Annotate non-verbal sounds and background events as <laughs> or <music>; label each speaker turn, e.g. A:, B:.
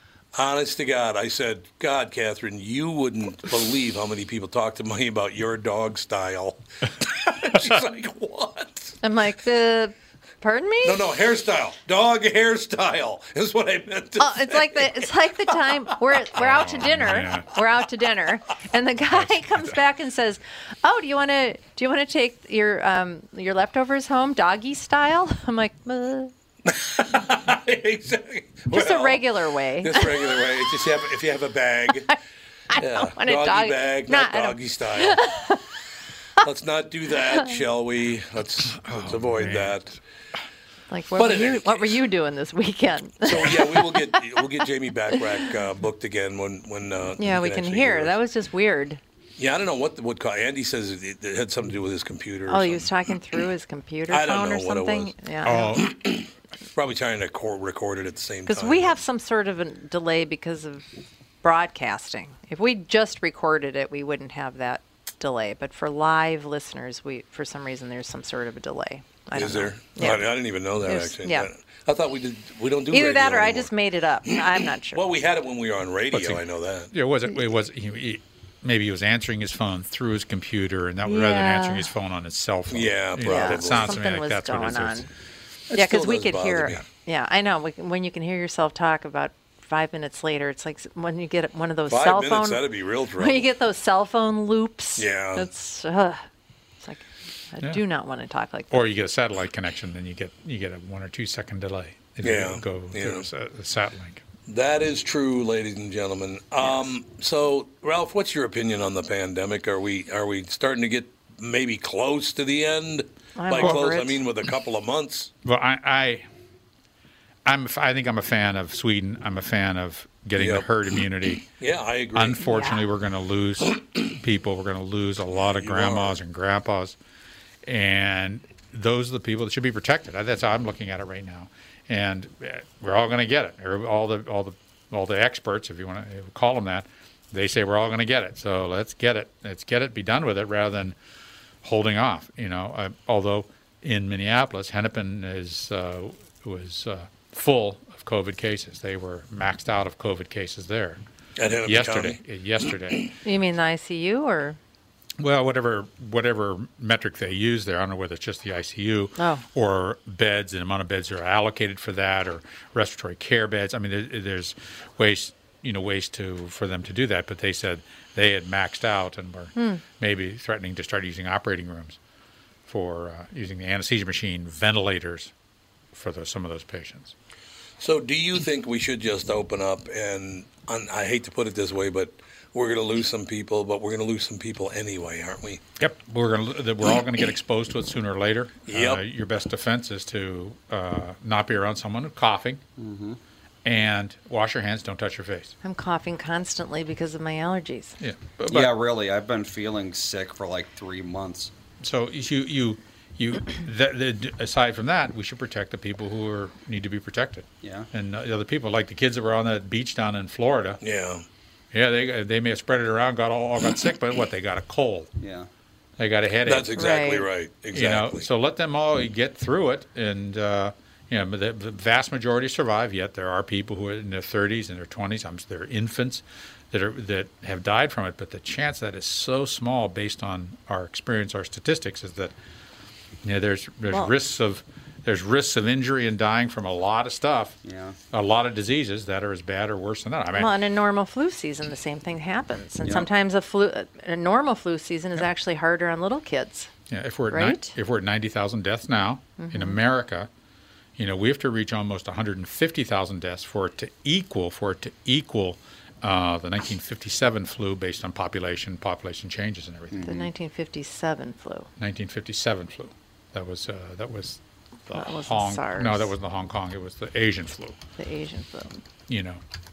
A: honest to God, I said, God, Catherine, you wouldn't believe how many people talk to me about your dog style. She's like, what?
B: <laughs> I'm like the. Pardon me.
A: No, no, hairstyle. Dog hairstyle is what I meant <laughs> to
B: <laughs> Oh, it's like the it's like the time we're we're out to
A: Oh,
B: dinner.
C: man.
B: We're out to dinner, and the guy <laughs> comes back and says, "Oh, do you want to do you want to take your um your leftovers home, doggy style?" <laughs> I'm like, "Uh,
A: say. exactly.
B: just
A: Well,
B: a regular way.
A: Just <laughs> regular way. It's just you have, if you have a bag.
B: <laughs>
A: Yeah,
B: I don't want
A: doggy
B: a dog.
A: bag,
B: No,
A: not
B: I don't-
A: doggy
B: <laughs>
A: style. let's not do that, shall we? Let's let's avoid that.
B: Like, what
A: But
B: were
A: in any
B: you what were you doing this weekend?
A: So yeah, we will get we'll get Jamie Backrack uh, booked again when when uh,
B: yeah,
A: you
B: we can
A: actually
B: hear.
A: us.
B: That was just weird.
A: yeah, I don't know what the, what ca- Andy says it, it had something to do with his computer. or
B: Oh, he was
A: something.
B: talking through his computer
A: I don't
B: phone or
A: know what it
B: something.
A: was.
B: Yeah,
A: <clears throat> probably trying to cor- record it at the same time.
B: because we have some sort of a delay because of broadcasting. If we just recorded it, we wouldn't have that delay. But for live listeners, we for some reason there's some sort of a delay. I don't
A: Is
B: know.
A: there?
B: Yeah.
A: I, I didn't even know that
B: There's-
A: actually.
B: yeah.
A: I thought we did. We don't do
B: Either
A: radio
B: that or I
A: anymore.
B: just made it up. I'm not sure.
A: Well, we had it when we were on radio.
D: What's it-
A: I know that.
D: Yeah, it was it was he, he, maybe he was answering his phone through his computer, and that rather than
B: Yeah.
D: answering his phone on his cell phone.
A: Yeah,
D: You know,
A: probably.
D: It sounds to
B: something
D: me like
B: was
D: that's
B: going
D: what it is.
B: on.
A: It
B: yeah, because
A: still
B: we
A: does
B: could
A: bother
B: hear.
A: me.
B: Yeah, I know. We, when you can hear yourself talk about five minutes later, it's like s- when you get one of those
A: Five
B: cell
A: minutes.
B: phone.
A: That'd be real trouble.
B: <laughs> when you get those cell phone loops.
A: Yeah.
B: That's. Uh, it's like I
D: Yeah.
B: do not want to talk like that.
D: Or you get a satellite connection, then you get you get a one or two second delay if
A: Yeah,
D: you go
A: yeah.
D: through a, sa- a sat link.
A: That is true, ladies and gentlemen. Um, so, Ralph, what's your opinion on the pandemic? Are we are we starting to get maybe close to the end?
B: I'm
A: By
B: over
A: close, I
B: it.
A: mean with a couple of months.
D: Well, I, I I'm a f- I think I'm a fan of Sweden. I'm a fan of getting
A: Yep.
D: the herd immunity.
A: Yeah, I agree.
D: Unfortunately, we're going to lose people. We're going to lose a lot of
A: You
D: grandmas and grandpas, and those are the people that should be protected. I- That's how I'm looking at it right now, and eh, we're all going to get it. Every- All the all the all the experts, if you want to call them that, they say we're all going to get it. So let's get it. Let's get it. Be done with it rather than holding off. You know, uh, although in Minneapolis, Hennepin is uh, was uh, full of COVID cases. They were maxed out of COVID cases there
A: At Hennepin
D: yesterday.
A: County.
D: uh, Yesterday. <clears throat>
B: You mean the ICU or?
D: Well, whatever whatever metric they use there, I don't know whether it's just the ICU
B: Oh.
D: or beds and amount of beds that are allocated for that or respiratory care beds. I mean, there, there's ways you know ways to for them to do that, but they said they had maxed out and were maybe threatening to start using operating rooms for uh, using the anesthesia machine, ventilators for those, some of those patients.
A: So, do you think we should just open up? And and I hate to put it this way, but we're going to lose some people, but we're going to lose some people anyway, aren't we?
D: Yep, we're gonna that we're all gonna get exposed to it sooner or later.
A: Yep.
D: Uh, your best defense is to uh, not be around someone coughing,
A: Mm-hmm.
D: and wash your hands. Don't touch your face.
B: I'm coughing constantly because of my allergies.
D: Yeah. But, but-
E: yeah, really. I've been feeling sick for like three months.
D: So you you you that, that, aside from that, we should protect the people who are need to be protected.
E: Yeah.
D: And uh, the other people, like the kids that were on that beach down in Florida.
A: Yeah.
D: Yeah, they they may have spread it around, got all, all got sick, but what they got a cold,
E: Yeah.
D: they got a headache.
A: That's exactly
B: Right.
A: right. Exactly.
D: You know, so let them all get through it, and uh, you know, but the, the vast majority survive. Yet there are people who are in their 30s and their 20s. I'm they're infants that are that have died from it. But the chance that is so small, based on our experience, our statistics, is that you know, there's there's
B: Well-
D: risks of there's risks of injury and dying from a lot of stuff.
E: Yeah.
D: A lot of diseases that are as bad or worse than that. I mean,
B: Well, in a normal flu season, the same thing happens, and
E: Yeah.
B: sometimes a flu, a normal flu season is actually harder on little kids.
D: Yeah, if we're at
B: Right? Mm-hmm.
D: ni- if we're at ninety thousand deaths now in America, you know we have to reach almost one hundred and fifty thousand deaths for it to equal for it to equal uh, the nineteen fifty seven flu based on population population changes and everything.
B: The 1957 flu.
D: Nineteen fifty seven flu, that was uh, that was the
B: That wasn't
D: Hong
B: SARS.
D: no that wasn't the Hong Kong it was the Asian flu.
B: The Asian flu.
D: You know,